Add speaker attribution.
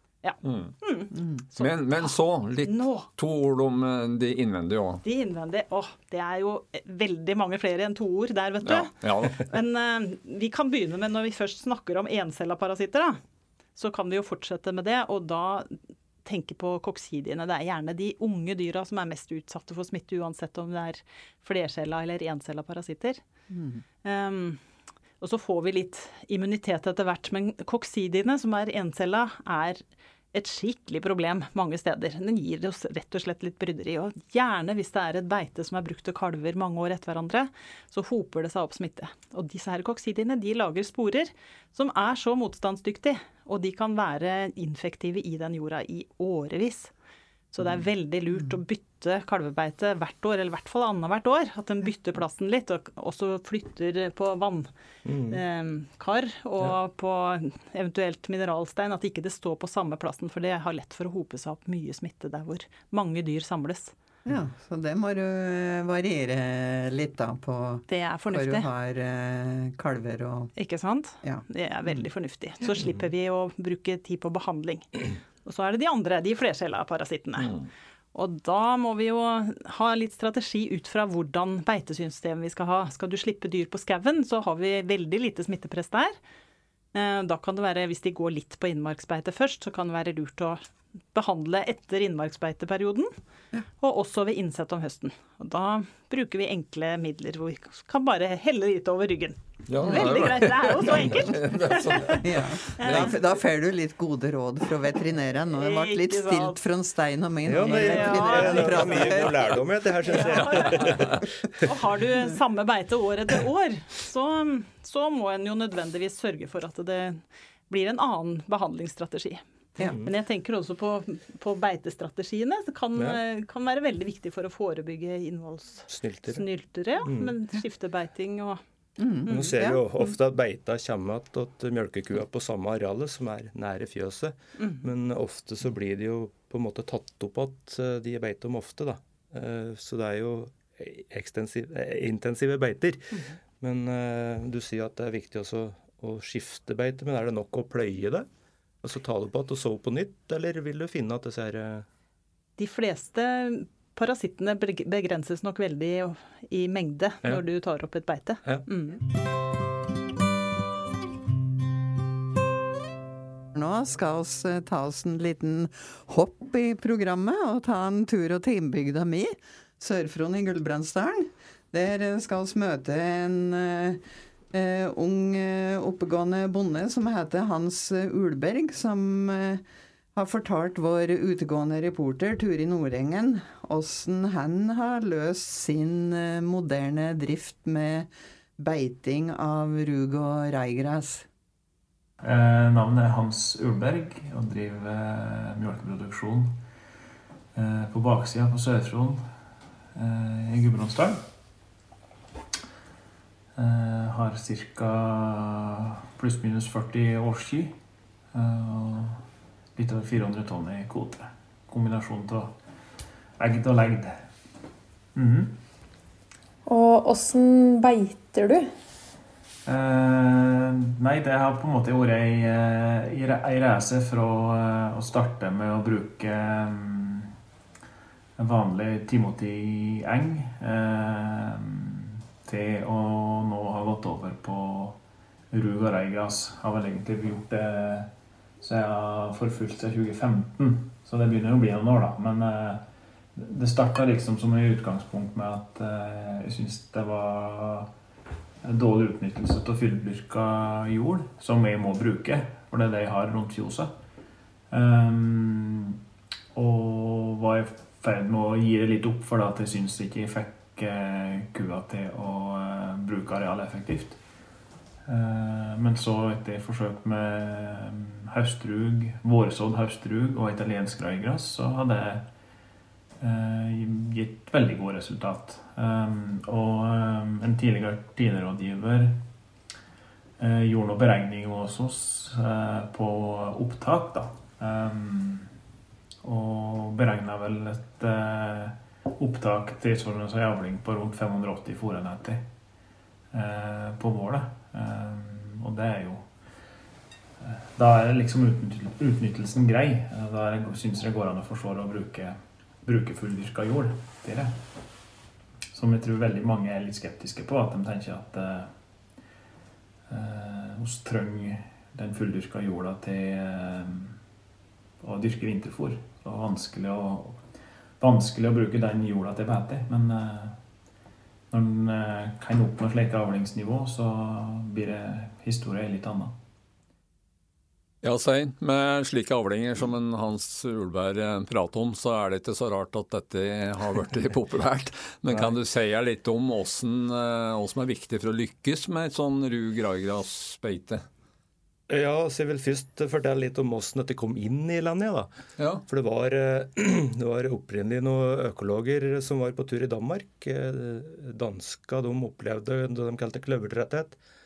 Speaker 1: Ja. Så-
Speaker 2: Men, men så litt
Speaker 1: Nå,
Speaker 2: to ord om eh, de innvendige òg.
Speaker 1: de innvendige. Åh, det er jo veldig mange flere enn to ord der, vet du.
Speaker 2: Ja, ja.
Speaker 1: Men uh, vi kan begynne med, når vi først snakker om encella parasitter, da, så kan vi jo fortsette med det. Og da tenke på koksidiene. Det er gjerne de unge dyra som er mest utsatte for smitte, uansett om det er flercella eller encella parasitter. Um, og så får vi litt immunitet etter hvert. Men koksidiene, som er encella, er et skikkelig problem mange steder. Den gir oss rett og slett litt bryderi. Og gjerne hvis det er et beite som er brukt til kalver mange år etter hverandre, så hoper det seg opp smitte. Og disse her koksidiene de lager sporer som er så motstandsdyktige, og de kan være infektive i den jorda i årevis. Så det er veldig lurt å bytte kalvebeite hvert år, eller i hvert fall annethvert år. At den bytter plassen litt, og også flytter på vannkar og på eventuelt mineralstein. At ikke det står på samme plassen, for det har lett for å hope seg opp mye smitte der hvor mange dyr samles.
Speaker 3: Ja, så det må du variere litt da på
Speaker 1: Det er
Speaker 3: hvor du har eh, kalver og
Speaker 1: Ikke sant?
Speaker 3: Ja.
Speaker 1: Det er veldig fornuftig. Så slipper vi å bruke tid på behandling. Og så er det de andre, de flercella parasittene. Og da må vi jo ha litt strategi ut fra hvordan beitesystem vi skal ha. Skal du slippe dyr på skauen, så har vi veldig lite smittepress der. Eh, Da kan det være, hvis de går litt på innmarksbeite først, så kan det være lurt å behandle etter innmarksbeiteperioden, og også ved innsett om høsten. Og da bruker vi enkle midler hvor vi kan bare helle litt over ryggen.
Speaker 2: Ja, det
Speaker 1: Veldig greit. Det er jo så enkelt.
Speaker 2: Sånn.
Speaker 3: Ja. Da, da får du litt gode råd fra veterinæren. Og det ble litt stilt fra Stein og min.
Speaker 4: Ja,
Speaker 3: når
Speaker 4: ja, det er mye god lærdom i dette syns jeg.
Speaker 1: Og har du samme beite år etter år, så, så må en jo nødvendigvis sørge for at det blir en annen behandlingsstrategi.
Speaker 3: Ja.
Speaker 1: Men jeg tenker også på, på beitestrategiene. Det kan,
Speaker 4: Ja.
Speaker 1: eh, kan være veldig viktig for å forebygge
Speaker 4: Snyltere.
Speaker 1: innvollssnyltere. Ja. Men skiftebeiting og
Speaker 3: Mm,
Speaker 4: Nå ser vi jo ofte at beita kommer igjen til mjølkekua på samme arealet, som er nære fjøset. Men ofte så blir de jo på en måte tatt opp igjen, de beiter om ofte, da. Eh, Så det er jo eh, intensive beiter. Men eh, du sier at det er viktig også å skifte beite. Men er det nok å pløye det? Og så ta det på igjen og sove på nytt, eller vil du finne at disse her eh,
Speaker 1: De fleste parasittene begrenses nok veldig i mengde
Speaker 4: Ja.
Speaker 1: når du tar opp et beite.
Speaker 4: Ja.
Speaker 1: Mm.
Speaker 3: Nå skal vi ta oss en liten hopp i programmet og ta en tur til innbygda mi, Sør-Fron i Gulbranddsdalen. Der skal vi møte en eh, eh, ung, eh, oppegående bonde som heter Hans Ulberg, som eh, har fortalt vår utegående reporter Turi Nordengen åssen han har løst sin eh, moderne drift med beiting av rug og reigras.
Speaker 5: Eh, navnet er Hans Ulberg og driver eh, mjølkeproduksjon eh, på baksida på Sør-Fron eh, i Gudbrandsdalen. Eh, har ca. pluss-minus 40 årssky. Eh, og litt over 400 tonn i kvote. Kombinasjon av egd og legd. Mhm.
Speaker 6: Og åssen beiter du?
Speaker 5: Eh, nei, det har på en måte vært ei, eh, ei ei reise fra å starte med å bruke um, en vanlig Timothy-eng eh, til å nå ha gått over på rug og reigras. Har vel egentlig gjort det så jeg har forfulgt siden 2015, så det begynner jo å bli noen år, da. Men eh, det starta liksom som i utgangspunkt med at eh, jeg syns det var dårlig utnyttelse av fulldyrka jord, som vi må bruke, for det er det jeg har rundt fjoset. Um, og var i ferd med å gi det litt opp, for at jeg syns ikke jeg fikk eh, kua til å eh, bruke arealet effektivt. Eh, men så, etter forsøk med haustrug, høstrug, vårsådd høstrug og italiensk raigras, så hadde eh, gitt veldig gode resultat. Og en tidligere tiderådgiver eh, gjorde noen beregninger hos oss på opptak, da. Og beregna vel et opptak tilsvarende som avling på rundt 580 fòrenheter eh, på målet. Eh, og det er jo eh, Da er liksom utnyttelsen grei. Eh, Da syns jeg det går an å forsvare å bruke bruke fulldyrka jord til det. Som jeg tror veldig mange er litt skeptiske på. At de tenker at eh, eh, oss trenger den fulldyrka jorda til eh, å dyrke vinterfôr. Det var vanskelig å, vanskelig å bruke den jorda til bete. Men eh, når en eh, kan oppnå slike avlingsnivå, så blir det historien litt annen.
Speaker 2: Ja, Stein. Med slike avlinger som en Hans Ulberg eh, prater om, så er det ikke så rart at dette har blitt populært. Men kan du si litt om hva som er viktig for å lykkes med et sånn rug-raigrasbeite?
Speaker 4: Ja, så jeg vil først fortelle litt om åssen dette kom inn i landet. da.
Speaker 2: Ja.
Speaker 4: For det var, eh, det var opprinnelig noen økologer som var på tur i Danmark. Eh, Danska de opplevde det de kalte kløvertretthet.